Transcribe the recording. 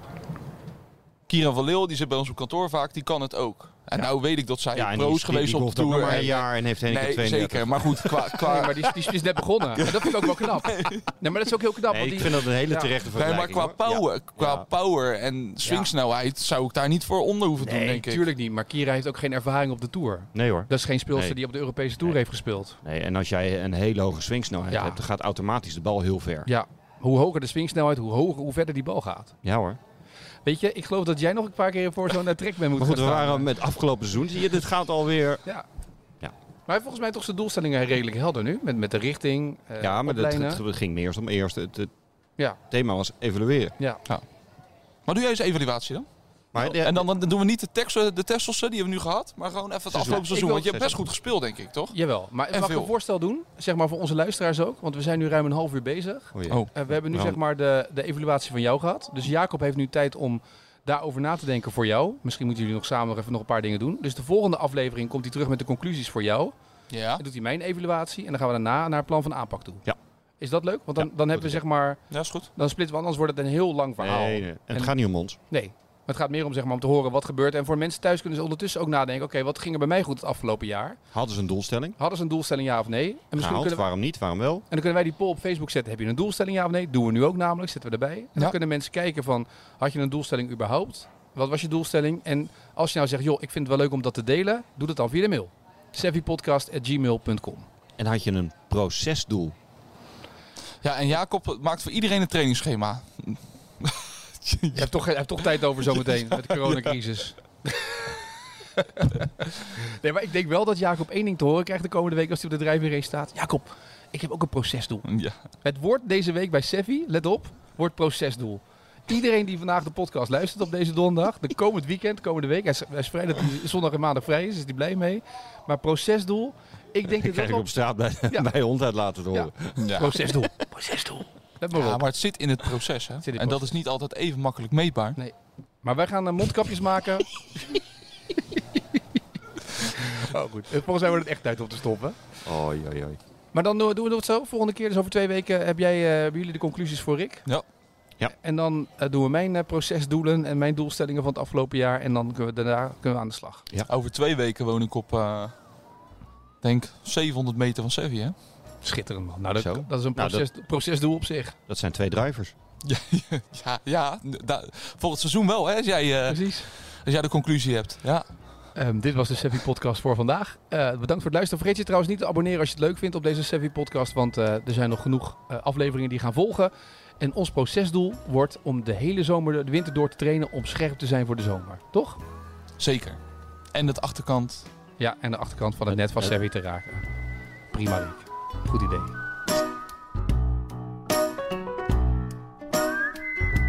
Kieran van Leeuw, die zit bij ons op kantoor vaak, die kan het ook. En nou weet ik dat zij ja, en die, pro's die, geweest die op golft ook nog tour. maar en- een jaar en heeft één keer Nee, 32. zeker. Maar goed, qua, qua, Nee, eh, maar die, die is net begonnen. En dat vind ik ook wel knap. Nee, maar dat is ook heel knap. Nee, ik want die- vind dat een hele Ja. terechte Nee, vergelijking. maar qua hoor. Ja. power, qua Ja. power en swingsnelheid zou ik daar niet voor onder hoeven doen, Nee, denk ik. natuurlijk niet. Maar Kira heeft ook geen ervaring op de Tour. Nee hoor. Dat is geen speelster Nee. die op de Europese Tour Nee. heeft gespeeld. Nee, en als jij een hele hoge swingsnelheid Ja. hebt, dan gaat automatisch de bal heel ver. Ja, hoe hoger de swingsnelheid, hoe hoger, hoe verder die bal gaat. Ja hoor. Weet je, ik geloof dat jij nog een paar keer voor zo'n eh, trek bent Maar moeten goed, we gaan staan. waren met afgelopen seizoen. Zie je, dit gaat alweer... Ja. Ja. Maar hij heeft volgens mij toch zijn doelstellingen redelijk helder nu. Met, met de richting, eh Ja, maar dat, oplijnen. het het ging meer om eerst. Het, het Ja. thema was evalueren. Ja. Maar doe jij eens evaluatie dan? Maar de- en dan, dan doen we niet de, tekst, de testelsen, die hebben we nu gehad, maar gewoon even het afgelopen seizoen. wil- Want je hebt best goed gespeeld, denk ik, toch? Jawel, maar En mag ik veel. een voorstel doen? Zeg maar voor onze luisteraars ook, want we zijn nu ruim een half uur bezig. Oh, ja. Oh. Eh, we hebben nu Nou. zeg maar de, de evaluatie van jou gehad. Dus Jacob heeft nu tijd om daarover na te denken voor jou. Misschien moeten jullie nog samen nog even nog een paar dingen doen. Dus de volgende aflevering komt hij terug met de conclusies voor jou. Ja. Dan doet hij mijn evaluatie en dan gaan we daarna naar het plan van aanpak toe. Ja. Is dat leuk? Want dan, dan hebben we goed zeg maar, Ja, is goed. dan splitsen we, anders wordt het een heel lang verhaal. Nee, nee. En het En- gaat niet om ons. Nee. Maar het gaat meer om, zeg maar, om te horen wat gebeurt. En voor mensen thuis kunnen ze ondertussen ook nadenken. Oké, wat ging er bij mij goed het afgelopen jaar? Hadden ze een doelstelling? Hadden ze een doelstelling ja of nee? En misschien Gehaald? kunnen we, Waarom niet? Waarom wel? en dan kunnen wij die poll op Facebook zetten. Heb je een doelstelling ja of nee? Doen we nu ook namelijk. Zetten we erbij. En dan Ja. kunnen mensen kijken van, had je een doelstelling überhaupt? Wat was je doelstelling? En als je nou zegt, joh, ik vind het wel leuk om dat te delen. Doe dat dan via de mail. sevipodcast.gmail.com En had je een procesdoel? Ja, en Jacob maakt voor iedereen een trainingsschema. Je hebt toch, je hebt toch tijd over zometeen met de coronacrisis. nee, maar ik denk wel dat Jacob één ding te horen krijgt de komende week als hij op de drijfweer race staat. Jacob, ik heb ook een procesdoel. Ja. Het woord deze week bij Sevi, let op, wordt procesdoel. Iedereen die vandaag de podcast luistert op deze donderdag, de komend weekend, komende week, hij is, hij is vrij dat hij zondag en maandag vrij is, is hij blij mee. Maar procesdoel, ik denk dat dat Krijg ik wel... op straat bij, Ja. bij hond uit laten horen. Ja. Procesdoel, procesdoel. Let maar Ja, op. maar het zit in het proces, hè? zit in het en dat proces. is niet altijd even makkelijk meetbaar. Maar wij gaan eh, mondkapjes maken. oh, goed. Volgens mij wordt het echt tijd om te stoppen. Oei, oei, oei. eh, Maar dan doen we doen we het zo. Volgende keer, dus over twee weken, heb jij, eh, hebben jullie de conclusies voor Rick. Ja. Ja. En dan eh, doen we mijn eh, procesdoelen en mijn doelstellingen van het afgelopen jaar. En dan kunnen we daarna kunnen we aan de slag. Over twee weken woon ik op, eh, denk 700 meter van Sevi, hè? Schitterend man. Nou, dat, Zo. dat is een Nou, dat- proces, procesdoel op zich. Dat zijn twee drivers. Ja, ja da- voor het seizoen wel, hè, als jij, eh, Precies. als jij de conclusie hebt. Ja. Ehm, dit was de Sevi Podcast voor vandaag. Eh, bedankt voor het luisteren. Vergeet je trouwens niet te abonneren als je het leuk vindt op deze Sevi Podcast. Want eh, er zijn nog genoeg eh, afleveringen die gaan volgen. En ons procesdoel wordt om de hele zomer, de- de winter door te trainen. om scherp te zijn voor de zomer. Toch? Zeker. En het achterkant. Ja, en de achterkant van het net van Sevi te raken. Prima, Rick. Goed idee.